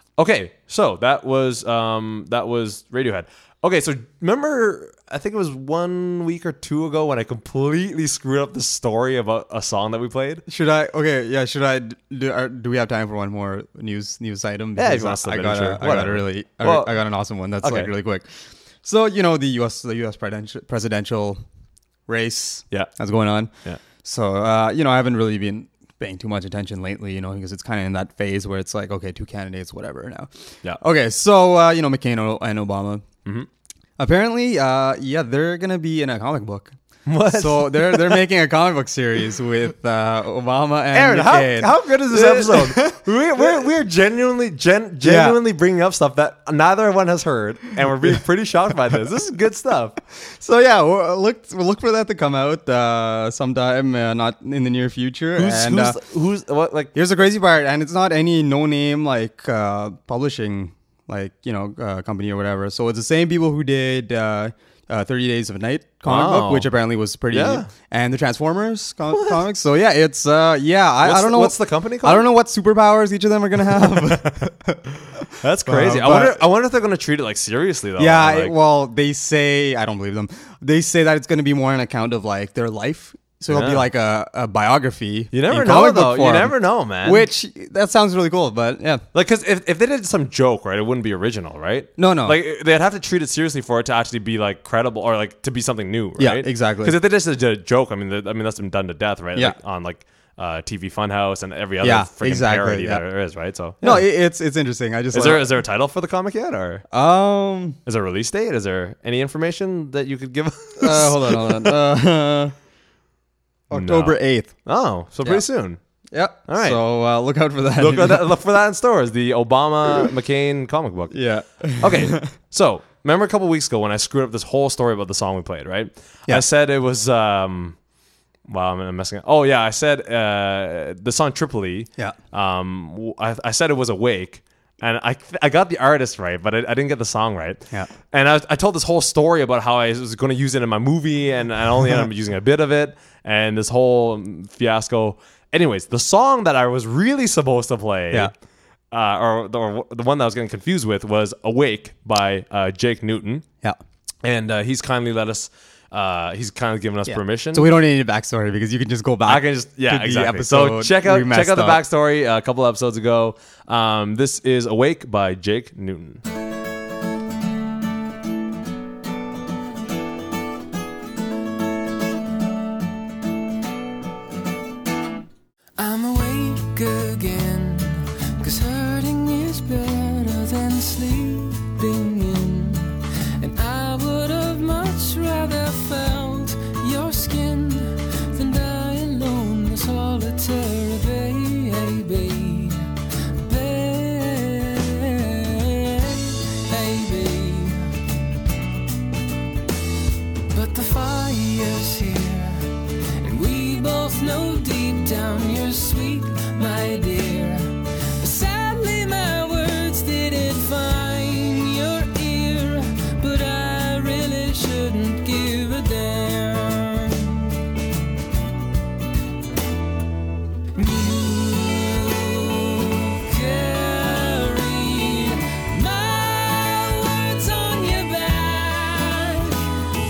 Okay, so that was um that was Radiohead. Okay, so remember I think it was one week or two ago when I completely screwed up the story about a song that we played. Should I? Okay, yeah. Should I? Do, are, do we have time for one more news news item? Yeah, if Because you wanna slip I it in, got sure. a, I got a Whatever. really. I, Well- I got an awesome one. That's like Okay. really quick. So you know the U.S. the U.S. presidential presidential race. Yeah. that's going on. Yeah. So uh, you know, I haven't really been paying too much attention lately. You know, because it's kind of in that phase where it's like, okay, two candidates, whatever. Now. Yeah. Mm-hmm. Okay, so uh, you know, McCain o- and Obama. Apparently, uh, yeah, they're gonna be in a comic book. What? So they're they're making a comic book series with uh, Obama and Aaron, McCain. how, how good is this episode? we're, we're, we're genuinely gen, Yeah. genuinely bringing up stuff that neither one has heard, and we're being pretty shocked by this. This is good stuff. so yeah, we'll look we'll look for that to come out uh, sometime, uh, not in the near future. Who's, and who's, uh, who's what like here's the crazy part, and it's not any no name like uh, publishing like you know uh, company or whatever. So it's the same people who did. Uh, uh, 30 Days of Night comic Wow. book, which apparently was pretty, Yeah. and the Transformers com- comics. So yeah, it's uh, yeah. I, What's I don't the- know what's the company I called? don't know what superpowers each of them are gonna have. that's crazy. I but- wonder I wonder if they're gonna treat it like seriously though. Yeah, Like- it- well, they say I don't believe them. They say that it's going to be more an account of like their life, so it'll be Yeah. like a, a biography. You in never know comic book though. You form. never know, man. Which that sounds really cool, but yeah, Like, because if, if they did some joke, right, it wouldn't be original, right? No, no. Like, they'd have to treat it seriously for it to actually be like credible or like to be something new, right? Yeah, exactly. Because if they just did a joke, I mean, th- I mean that's been done to death, right? Yeah. Like, on like uh, TV Funhouse and every other Yeah, freaking exactly, parody yeah. there is, right? So No, yeah. it, it's it's interesting. I just is like- there is there a title for the comic yet, or um is there a release date? Is there any information that you could give? us? uh, hold on, hold on. Uh, October No. eighth. oh, so pretty Yeah. soon. Yep. All right. So uh, look out for that. Look, at that, look for that in stores. The Obama McCain comic book. Yeah. Okay, so remember a couple weeks ago when I screwed up this whole story about the song we played, right? I Yeah. said it was. um Wow, I'm messing up. Oh yeah, I said uh, the song Tripoli. Yeah. Um, w- I, I said it was Awake, and I th- I got the artist right, but I, I didn't get the song right. Yeah. And I, I told this whole story about how I was going to use it in my movie, and I only ended up using a bit of it, and this whole um, fiasco. Anyways, the song that I was really supposed to play Yeah. uh, or, the, or the one that I was getting confused with was "Awake" by uh, Jake Newton, Yeah. and uh, he's kindly let us. Uh, he's kindly given us permission. So we don't need a backstory because you can just go back. I can just yeah to the exactly. So episode check out we check messed out the up. backstory uh, a couple episodes ago. Um, this is "Awake" by Jake Newton. I'm awake again, cause hurting is better than sleeping in. And I would have much rather felt your skin than die alone, a solitary baby. Baby. But the fire's here, and we both know deep down you're sweet, my dear. But sadly, my words didn't find your ear, but I really shouldn't give a damn. You carry my words on your back.